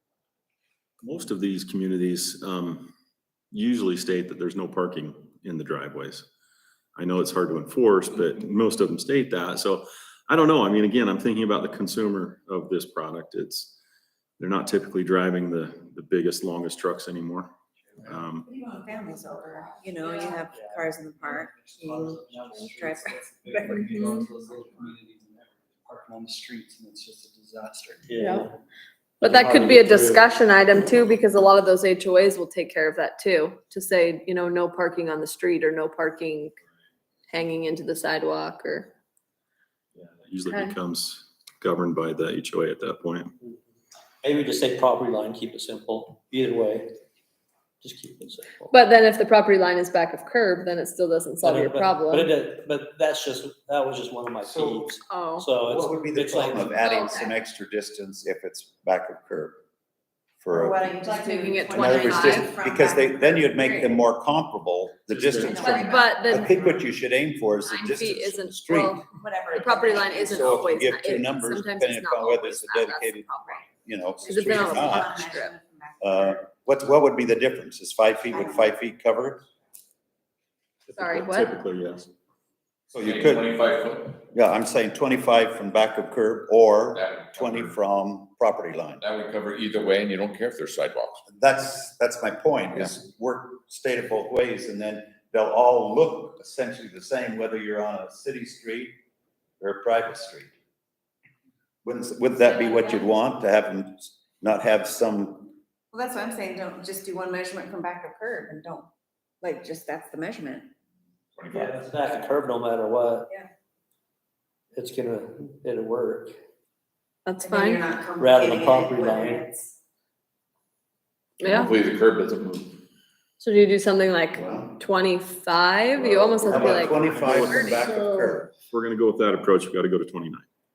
Most of these communities um, usually state that there's no parking in the driveways. I know it's hard to enforce, but most of them state that. So I don't know. I mean, again, I'm thinking about the consumer of this product. It's, they're not typically driving the, the biggest, longest trucks anymore. Um, Even Families over, you know, you have cars in the park. you drive Driver. You go into those little communities and they're parking on the streets and it's just a disaster. Yeah. But that could be a discussion item too, because a lot of those HOAs will take care of that too, to say, you know, no parking on the street or no parking hanging into the sidewalk or. yeah, it Usually Okay. becomes governed by the HOA at that point. Maybe just say property line, keep it simple, either way, just keep it simple. But then if the property line is back of curb, then it still doesn't solve your But- But it, problem. did- but that's just, that was just one of my So- peeves, Oh, so What would be the it's like- problem of adding Okay. some extra distance if it's back of curb? For, Why a- don't you Like just making do it in other words, just, 25 from because they, back then you'd make them curb? more comparable, the Just distance the- from. but, but I then think what you should aim for is the nine feet distance from the isn't, street, well, Whatever. the property line isn't So if you always, give not- two it- numbers, sometimes depending it's not upon whether always it's a that, that's the dedicated- problem. you know, Because street if or they're on the not. front strip. Uh, what, what would be the difference? Is five feet, would five feet cover? Sorry, what? Typically, yes. So you could, Twenty-five foot. yeah, I'm saying twenty-five from back of curb or that would twenty cover- from property line. That would cover either way, and you don't care if there's sidewalks. That's, that's my point, is work stated both ways, and then they'll all look essentially the same, whether you're on a city street or a private street. Wouldn't, would that be what you'd want, to have them s- not have some, Well, that's what I'm saying, don't just do one measurement from back of curb and don't, like, just that's the measurement. yeah, if it's back a curb no matter what. Yeah. It's gonna, it'll work. That's And then you're fine, not Rather complicating it, than property whether line. it's- yeah. Hopefully the curb doesn't move. So do you do something like well, twenty-five? You almost how have to be about like, twenty-five from back of So- curb? If we're gonna go with that approach, we've got to go to twenty-nine.